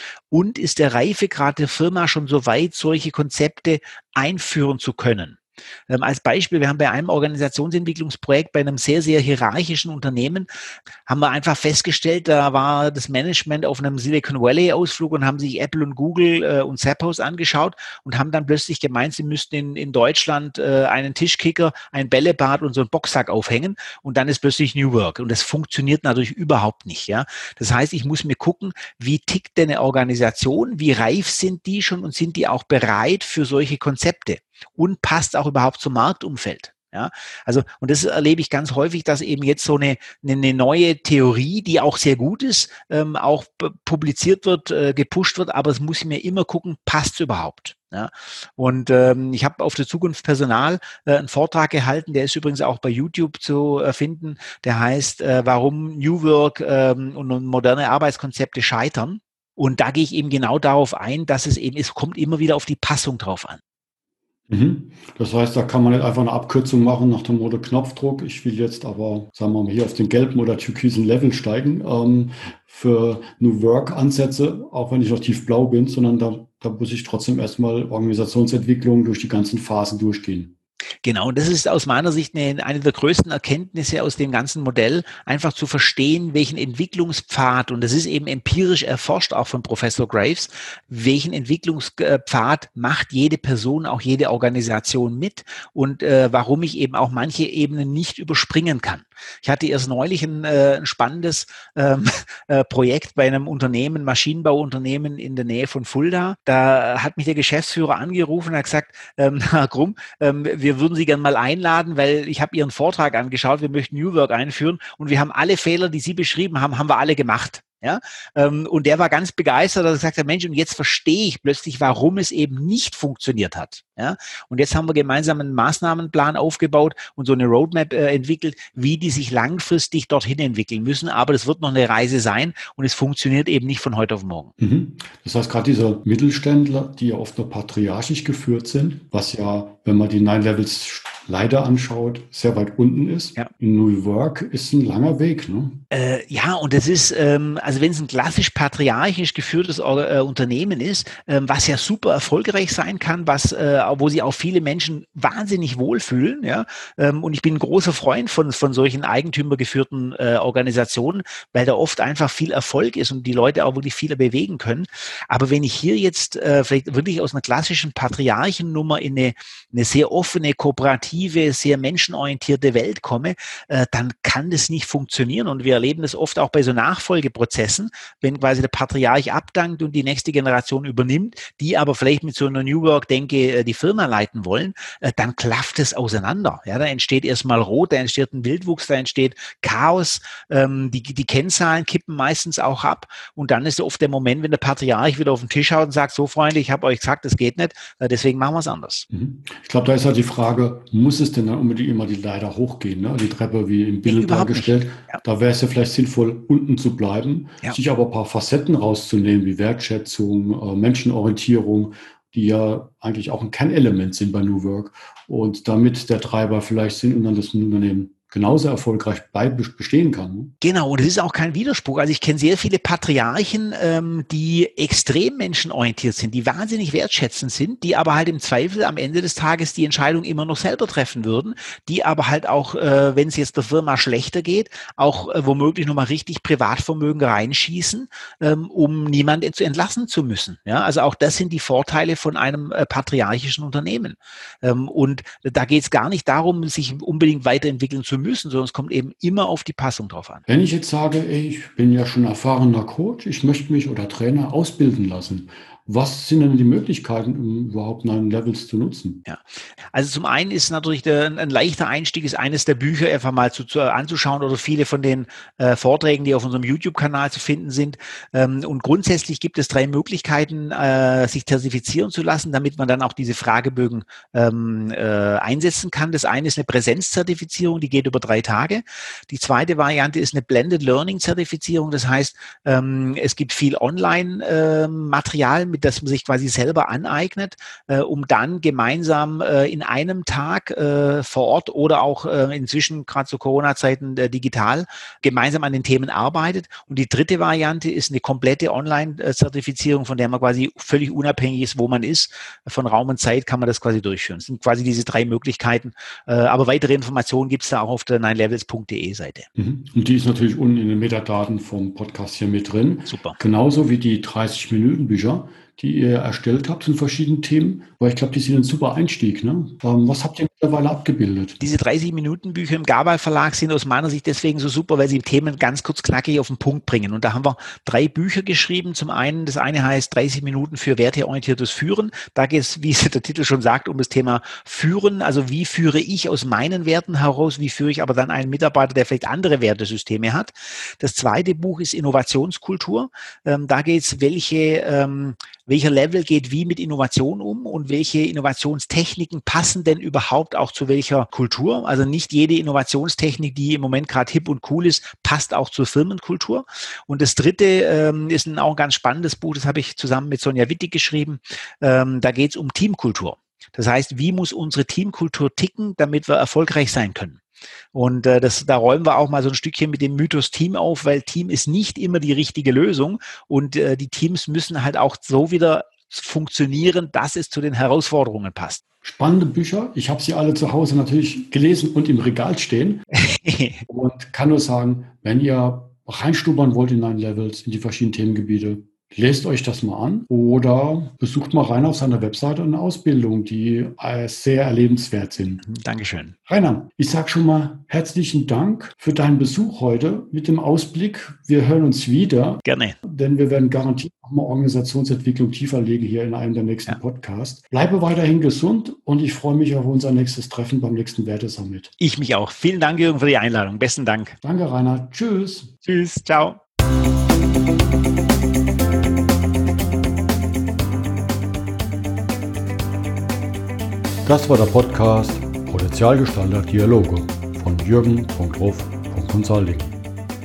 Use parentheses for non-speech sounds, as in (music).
Und ist der Reifegrad der Firma schon so weit, solche Konzepte einführen zu können. Ähm, als Beispiel, wir haben bei einem Organisationsentwicklungsprojekt bei einem sehr, sehr hierarchischen Unternehmen, haben wir einfach festgestellt, da war das Management auf einem Silicon Valley Ausflug und haben sich Apple und Google äh, und Zappos angeschaut und haben dann plötzlich gemeint, sie müssten in, in Deutschland äh, einen Tischkicker, ein Bällebad und so einen Boxsack aufhängen und dann ist plötzlich New Work und das funktioniert natürlich überhaupt nicht, ja. Das heißt, ich muss mir gucken, wie tickt denn eine Organisation, wie reif sind die schon und sind die auch bereit für solche Konzepte? Und passt auch überhaupt zum Marktumfeld. Ja, also, und das erlebe ich ganz häufig, dass eben jetzt so eine, eine neue Theorie, die auch sehr gut ist, ähm, auch publiziert wird, äh, gepusht wird, aber es muss ich mir immer gucken, passt es überhaupt. Ja, und ähm, ich habe auf der Zukunft Personal äh, einen Vortrag gehalten, der ist übrigens auch bei YouTube zu äh, finden, der heißt, äh, warum New Work ähm, und moderne Arbeitskonzepte scheitern. Und da gehe ich eben genau darauf ein, dass es eben, es kommt immer wieder auf die Passung drauf an. Mhm. Das heißt, da kann man nicht einfach eine Abkürzung machen nach dem Motto Knopfdruck. Ich will jetzt aber, sagen wir mal, hier auf den gelben oder türkisen Level steigen ähm, für New Work-Ansätze, auch wenn ich noch tiefblau bin, sondern da, da muss ich trotzdem erstmal Organisationsentwicklung durch die ganzen Phasen durchgehen. Genau, und das ist aus meiner Sicht eine, eine der größten Erkenntnisse aus dem ganzen Modell, einfach zu verstehen, welchen Entwicklungspfad, und das ist eben empirisch erforscht auch von Professor Graves, welchen Entwicklungspfad macht jede Person, auch jede Organisation mit und äh, warum ich eben auch manche Ebenen nicht überspringen kann. Ich hatte erst neulich ein, äh, ein spannendes ähm, (laughs) äh, Projekt bei einem Unternehmen, Maschinenbauunternehmen in der Nähe von Fulda. Da hat mich der Geschäftsführer angerufen und hat gesagt, ähm, (laughs) Herr Grumm, ähm, wir würden Sie gerne mal einladen, weil ich habe Ihren Vortrag angeschaut, wir möchten New Work einführen und wir haben alle Fehler, die Sie beschrieben haben, haben wir alle gemacht. Ja? Ähm, und der war ganz begeistert, dass er gesagt hat, Mensch, und jetzt verstehe ich plötzlich, warum es eben nicht funktioniert hat. Ja? Und jetzt haben wir gemeinsam einen Maßnahmenplan aufgebaut und so eine Roadmap äh, entwickelt, wie die sich langfristig dorthin entwickeln müssen. Aber das wird noch eine Reise sein und es funktioniert eben nicht von heute auf morgen. Mhm. Das heißt, gerade diese Mittelständler, die ja oft nur patriarchisch geführt sind, was ja, wenn man die Nine Levels leider anschaut, sehr weit unten ist. Ja. In New Work ist ein langer Weg. Ne? Äh, ja, und das ist, ähm, also wenn es ein klassisch patriarchisch geführtes äh, Unternehmen ist, äh, was ja super erfolgreich sein kann, was, äh, wo sich auch viele Menschen wahnsinnig wohlfühlen, ja, ähm, und ich bin ein großer Freund von, von solchen eigentümergeführten äh, Organisationen, weil da oft einfach viel Erfolg ist und die Leute auch wirklich viel bewegen können. Aber wenn ich hier jetzt äh, vielleicht wirklich aus einer klassischen Patriarchennummer in eine, eine sehr offene, kooperative kreative, sehr menschenorientierte Welt komme, äh, dann kann das nicht funktionieren. Und wir erleben das oft auch bei so Nachfolgeprozessen, wenn quasi der Patriarch abdankt und die nächste Generation übernimmt, die aber vielleicht mit so einer New Work-Denke äh, die Firma leiten wollen, äh, dann klafft es auseinander. Ja, da entsteht erstmal Rot, da entsteht ein Wildwuchs, da entsteht Chaos, ähm, die, die Kennzahlen kippen meistens auch ab. Und dann ist oft der Moment, wenn der Patriarch wieder auf den Tisch haut und sagt, so Freunde, ich habe euch gesagt, das geht nicht, äh, deswegen machen wir es anders. Mhm. Ich glaube, da ist halt die Frage, muss es denn dann unbedingt immer die Leiter hochgehen, ne? die Treppe wie im Bild dargestellt. Ja. Da wäre es ja vielleicht sinnvoll, unten zu bleiben, ja. sich aber ein paar Facetten rauszunehmen, wie Wertschätzung, äh, Menschenorientierung, die ja eigentlich auch ein Kernelement sind bei New Work. Und damit der Treiber vielleicht sind und dann das Unternehmen genauso erfolgreich bei bestehen kann. Ne? Genau, und es ist auch kein Widerspruch. Also ich kenne sehr viele Patriarchen, ähm, die extrem menschenorientiert sind, die wahnsinnig wertschätzend sind, die aber halt im Zweifel am Ende des Tages die Entscheidung immer noch selber treffen würden, die aber halt auch, äh, wenn es jetzt der Firma schlechter geht, auch äh, womöglich nochmal richtig Privatvermögen reinschießen, ähm, um niemanden zu entlassen zu müssen. Ja, also auch das sind die Vorteile von einem äh, patriarchischen Unternehmen. Ähm, und da geht es gar nicht darum, sich unbedingt weiterentwickeln zu müssen müssen, sondern es kommt eben immer auf die Passung drauf an. Wenn ich jetzt sage, ich bin ja schon erfahrener Coach, ich möchte mich oder Trainer ausbilden lassen, was sind denn die Möglichkeiten, um überhaupt neuen Levels zu nutzen? Ja, also zum einen ist natürlich der, ein leichter Einstieg, ist eines der Bücher einfach mal zu, zu anzuschauen oder viele von den äh, Vorträgen, die auf unserem YouTube-Kanal zu finden sind. Ähm, und grundsätzlich gibt es drei Möglichkeiten, äh, sich zertifizieren zu lassen, damit man dann auch diese Fragebögen ähm, äh, einsetzen kann. Das eine ist eine Präsenzzertifizierung, die geht über drei Tage. Die zweite Variante ist eine Blended Learning Zertifizierung. Das heißt, ähm, es gibt viel Online-Material ähm, mit das man sich quasi selber aneignet, äh, um dann gemeinsam äh, in einem Tag äh, vor Ort oder auch äh, inzwischen gerade zu Corona-Zeiten äh, digital gemeinsam an den Themen arbeitet. Und die dritte Variante ist eine komplette Online-Zertifizierung, von der man quasi völlig unabhängig ist, wo man ist. Von Raum und Zeit kann man das quasi durchführen. Das sind quasi diese drei Möglichkeiten. Äh, aber weitere Informationen gibt es da auch auf der ninelevels.de Seite. Mhm. Und die ist natürlich unten in den Metadaten vom Podcast hier mit drin. Super. Genauso wie die 30 Minuten Bücher die ihr erstellt habt in verschiedenen Themen, weil ich glaube, die sind ein super Einstieg. Ne? Ähm, was habt ihr mittlerweile abgebildet? Diese 30-Minuten-Bücher im Gabal Verlag sind aus meiner Sicht deswegen so super, weil sie Themen ganz kurz knackig auf den Punkt bringen. Und da haben wir drei Bücher geschrieben. Zum einen, das eine heißt 30 Minuten für werteorientiertes Führen. Da geht es, wie es (laughs) der Titel schon sagt, um das Thema Führen. Also wie führe ich aus meinen Werten heraus? Wie führe ich aber dann einen Mitarbeiter, der vielleicht andere Wertesysteme hat? Das zweite Buch ist Innovationskultur. Ähm, da geht es, welche ähm, welcher Level geht wie mit Innovation um und welche Innovationstechniken passen denn überhaupt auch zu welcher Kultur. Also nicht jede Innovationstechnik, die im Moment gerade hip und cool ist, passt auch zur Firmenkultur. Und das dritte ähm, ist ein, auch ein ganz spannendes Buch, das habe ich zusammen mit Sonja Wittig geschrieben. Ähm, da geht es um Teamkultur. Das heißt, wie muss unsere Teamkultur ticken, damit wir erfolgreich sein können? Und äh, das, da räumen wir auch mal so ein Stückchen mit dem Mythos Team auf, weil Team ist nicht immer die richtige Lösung und äh, die Teams müssen halt auch so wieder funktionieren, dass es zu den Herausforderungen passt. Spannende Bücher. Ich habe sie alle zu Hause natürlich gelesen und im Regal stehen. (laughs) und kann nur sagen, wenn ihr reinstubern wollt in Nine Levels, in die verschiedenen Themengebiete, Lest euch das mal an oder besucht mal rein auf seiner Webseite eine Ausbildung, die äh, sehr erlebenswert sind. Dankeschön. Rainer, ich sage schon mal herzlichen Dank für deinen Besuch heute mit dem Ausblick. Wir hören uns wieder. Gerne. Denn wir werden garantiert auch mal Organisationsentwicklung tiefer legen hier in einem der nächsten ja. Podcasts. Bleibe weiterhin gesund und ich freue mich auf unser nächstes Treffen beim nächsten Wertesummit. Ich mich auch. Vielen Dank, Jürgen, für die Einladung. Besten Dank. Danke, Rainer. Tschüss. Tschüss. Ciao. Das war der Podcast Potenzialgestalter Dialoge von jürgen.ruf.consulting.